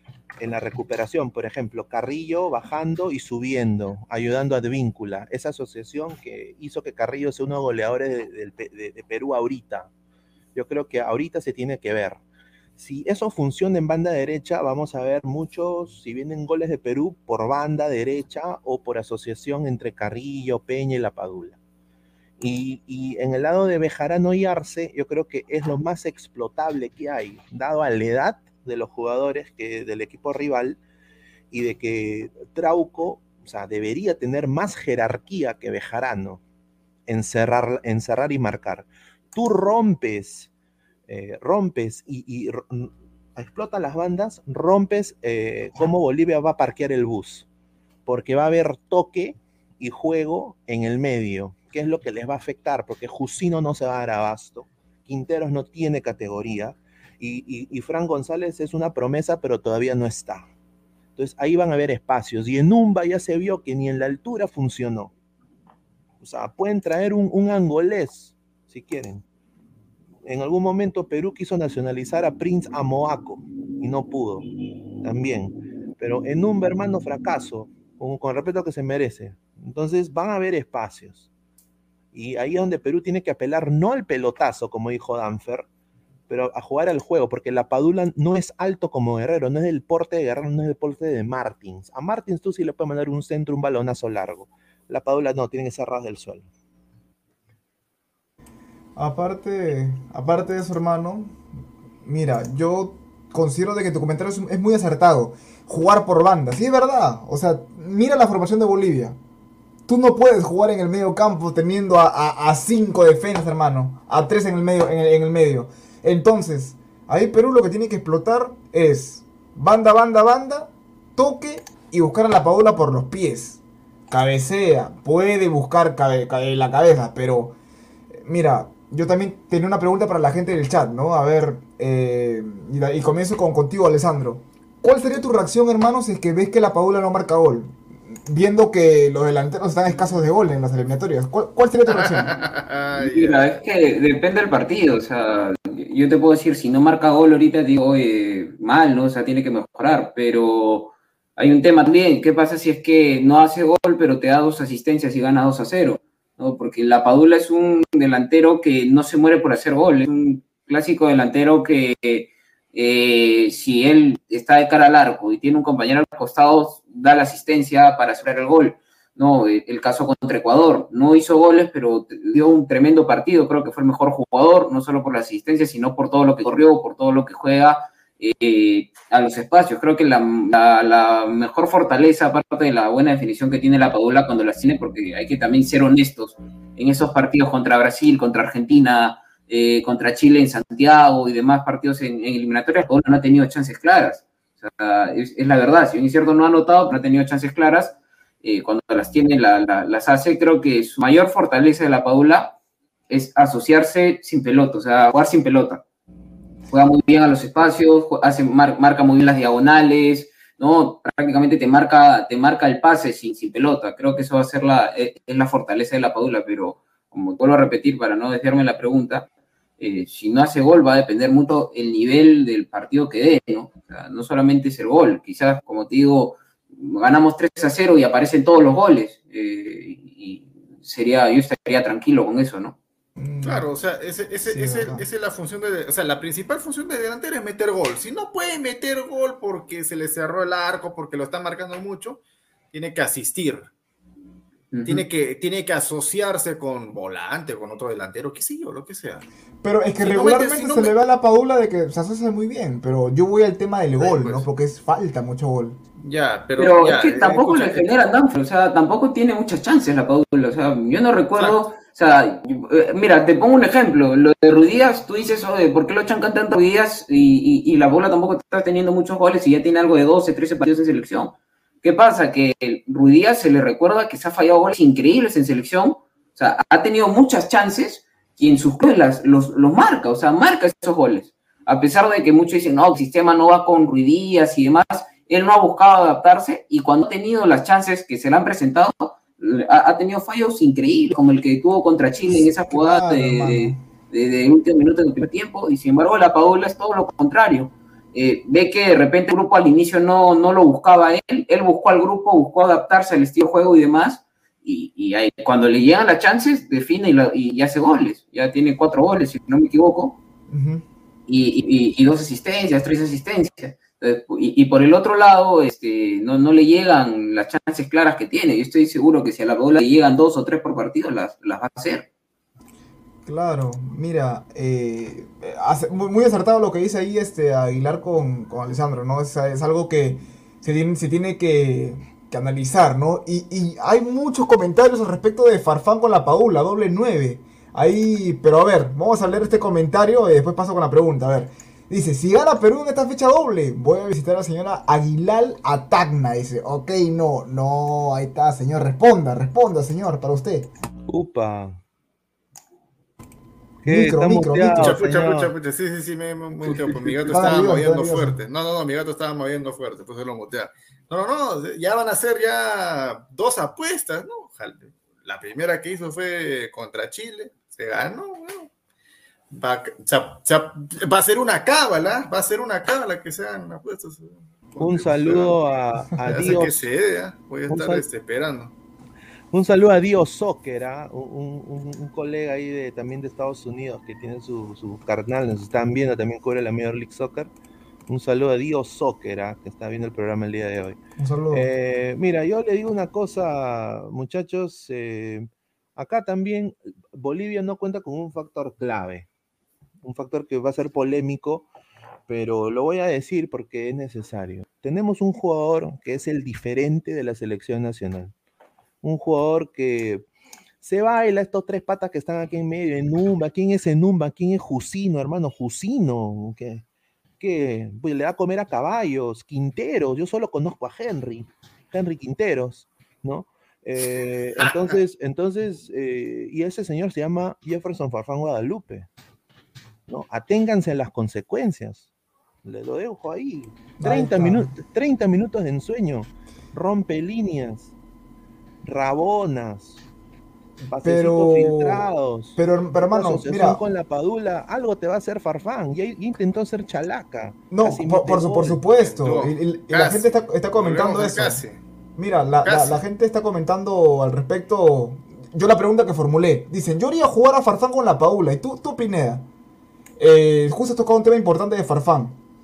en la recuperación. Por ejemplo, Carrillo bajando y subiendo, ayudando a Advíncula. Esa asociación que hizo que Carrillo sea uno de los goleadores de, Perú ahorita. Yo creo que ahorita se tiene que ver. Si eso funciona en banda derecha, vamos a ver muchos, si vienen goles de Perú, por banda derecha o por asociación entre Carrillo, Peña y La Padula. Y, y en el lado de Bejarano y Arce, yo creo que es lo más explotable que hay, dado a la edad de los jugadores que, del equipo rival y de que Trauco, o sea, debería tener más jerarquía que Bejarano en cerrar, y marcar. Tú rompes, eh, rompes y, y r- n- explota las bandas, rompes eh, cómo Bolivia va a parquear el bus, porque va a haber toque y juego en el medio, que es lo que les va a afectar, porque Jusino no se va a dar abasto, Quinteros no tiene categoría, y, y, Fran González es una promesa, pero todavía no está. Entonces ahí van a haber espacios, y en Umba ya se vio que ni en la altura funcionó. O sea, pueden traer un, un angolés, si quieren. En algún momento Perú quiso nacionalizar a Prince Amoaco y no pudo, también. Pero en un hermano fracaso, con, con el respeto que se merece. Entonces van a haber espacios. Y ahí es donde Perú tiene que apelar no al pelotazo, como dijo Danfer, pero a jugar al juego, porque la Padula no es alto como Guerrero, no es del porte de Guerrero, no es del porte de Martins. A Martins tú sí le puedes mandar un centro, un balonazo largo. La Padula no, tiene que ser ras del suelo. Aparte, aparte de eso, hermano, mira, yo considero de que tu comentario es, muy acertado. Jugar por banda, sí es verdad. O sea, mira la formación de Bolivia. Tú no puedes jugar en el medio campo teniendo a, a- a cinco defensas, hermano. A tres en el medio, en el, en el medio. Entonces, ahí Perú lo que tiene que explotar es banda, banda, banda, toque y buscar a la Padula por los pies. Cabecea, puede buscar la cabeza, pero Mira, yo también tenía una pregunta para la gente del chat, ¿no? A ver, eh, y, comienzo con contigo, Alessandro. ¿Cuál sería tu reacción, hermano, si es que ves que la Padula no marca gol? Viendo que los delanteros están escasos de gol en las eliminatorias. ¿Cuál, cuál sería tu reacción? Mira, es que depende del partido, o sea, yo te puedo decir, si no marca gol ahorita, digo, mal, ¿no? O sea, tiene que mejorar, pero hay un tema también, ¿qué pasa si es que no hace gol, pero te da dos asistencias y gana 2 a 0? ¿no? Porque la Padula es un delantero que no se muere por hacer gol, es un clásico delantero que eh, si él está de cara al arco y tiene un compañero al costado, da la asistencia para hacer el gol. No, el el caso contra Ecuador, no hizo goles, pero dio un tremendo partido, creo que fue el mejor jugador, no solo por la asistencia, sino por todo lo que corrió, por todo lo que juega eh, a los espacios. Creo que la, mejor fortaleza, aparte de la buena definición que tiene la Padula cuando las tiene, porque hay que también ser honestos, en esos partidos contra Brasil, contra Argentina, eh, contra Chile en Santiago y demás partidos en, eliminatorias, no ha tenido chances claras. O sea, es, la verdad, si bien es cierto no ha anotado, no ha tenido chances claras, eh, cuando las tiene la- la- las hace, creo que su mayor fortaleza de la Padula es asociarse sin pelota, o sea, jugar sin pelota. Juega muy bien a los espacios, hace, mar- marca muy bien las diagonales, ¿no? Prácticamente te marca, te marca el pase sin, sin pelota. Creo que eso va a ser la, es, es la fortaleza de la Padula, pero como vuelvo a repetir para no desviarme la pregunta, eh, si no hace gol va a depender mucho el nivel del partido que dé, ¿no? O sea, no solamente es el gol, quizás, como te digo, ganamos 3 a 0 y aparecen todos los goles. eh, y sería, yo estaría tranquilo con eso, ¿no? Claro, o sea, ese, ese, Sí, ese- verdad. esa es la función de, o sea, la principal función de delantero es meter gol. Si no puede meter gol porque se le cerró el arco, porque lo están marcando mucho, tiene que asistir. Tiene que, tiene que asociarse con volante, con otro delantero, qué sé yo, lo que sea. Pero es que Si no regularmente metes- si no se me- le ve a la Padula de que se asocia muy bien, pero yo voy al tema del Sí, gol, pues. ¿no? Porque es falta mucho gol. Ya, pero, Pero, ya, es que eh, tampoco le genera Danfer, o sea, tampoco tiene muchas chances la Padula, o sea, yo no recuerdo, o sea, eh, mira, te pongo un ejemplo, lo de Ruidías, tú dices, oye, ¿por qué lo chancan tanto a Ruidías y, y, y la bola tampoco está teniendo muchos goles y ya tiene algo de 12, 13 partidos en selección? ¿Qué pasa? Que el Ruidías se le recuerda que se ha fallado goles increíbles en selección, o sea, ha tenido muchas chances y en sus clubes las- los, los marca, o sea, marca esos goles. A pesar de que muchos dicen, no, el sistema no va con Ruidías y demás, él no ha buscado adaptarse y cuando ha tenido las chances que se le han presentado, ha, ha tenido fallos increíbles, como el que tuvo contra Chile en esa jugada Claro, de, de, de- último minuto del primer tiempo, y sin embargo la Paola es todo lo contrario. Eh, ve que de repente el grupo al inicio no, no lo buscaba él, él buscó al grupo, buscó adaptarse al estilo de juego y demás, y, y ahí, cuando le llegan las chances, define y, la- y- y hace goles. Ya tiene cuatro goles, si no me equivoco Ujú. y, y- y dos asistencias, tres asistencias. Entonces, Y, por el otro lado, este, no, no le llegan las chances claras que tiene. Yo estoy seguro que si a la bola le llegan dos o tres por partido, las, las va a hacer. Claro, mira, eh, muy acertado lo que dice ahí este Aguilar con, con Alessandro, ¿no? Es, es algo que se tiene, se tiene que, que analizar, ¿no? Y, y hay muchos comentarios al respecto de Farfán con la Paula, doble 9. Ahí, pero a ver, vamos a leer este comentario y después paso con la pregunta. A ver, dice, si gana Perú en esta fecha doble, voy a visitar a la señora Aguilar Atacna. Dice, ok, no, no, ahí está, señor, responda, responda, señor, para usted. Upa. ¿Qué? Micro, micro, muteado, Pucha, pucha, pucha, pucha. Sí, sí, sí, me, me, pues mi gato estaba Dios, moviendo Dios. fuerte. No, no, no, mi gato estaba moviendo fuerte, pues se lo mutea. No, no, no, ya van a ser ya dos apuestas, ¿no? La primera que hizo fue contra Chile, se ganó, ¿no? Va, a- o sea, o sea, va a ser una cábala, va a ser una cábala que sean apuestas. Un saludo a, a Hace que Dios. Voy a Un estar sal- este, esperando. Un saludo a Dio Soccer, ¿ah? un, un- un colega ahí de, también de Estados Unidos que tiene su, su carnal, nos están viendo, también cubre la Major League Soccer. Un saludo a Dio Soccer, ¿ah? que está viendo el programa el día de hoy. Un saludo. Eh, mira, yo le digo una cosa, muchachos. eh, acá también Bolivia no cuenta con un factor clave, un factor que va a ser polémico, pero lo voy a decir porque es necesario. Tenemos un jugador que es el diferente de la selección nacional. Un jugador que se baila estos tres patas que están aquí en medio, Enumba, ¿quién es Enumba? ¿Quién es Jusino, hermano? Jusino, que, que pues, le da a comer a caballos, Quinteros, yo solo conozco a Henry, Henry Quinteros, ¿no? Eh, entonces, entonces, eh, y ese señor se llama Jefferson Farfán Guadalupe, ¿no? Aténganse a las consecuencias, le lo dejo ahí, 30, está. minutos 30 minutos de ensueño, rompe líneas, rabonas, Pero- filtrados, pero- pero, hermano, mira. con la padula, algo te va a hacer Farfán, ya intentó hacer chalaca. No, por, por su- por supuesto. Y, y- y la gente está, está comentando eso. casi. Mira, la, la- la gente está comentando al respecto. Yo la pregunta que formulé. Dicen, yo iría a jugar a Farfán con la Paula. ¿Y tú, tú Pineda? Eh, justo has tocado un tema importante de Farfán.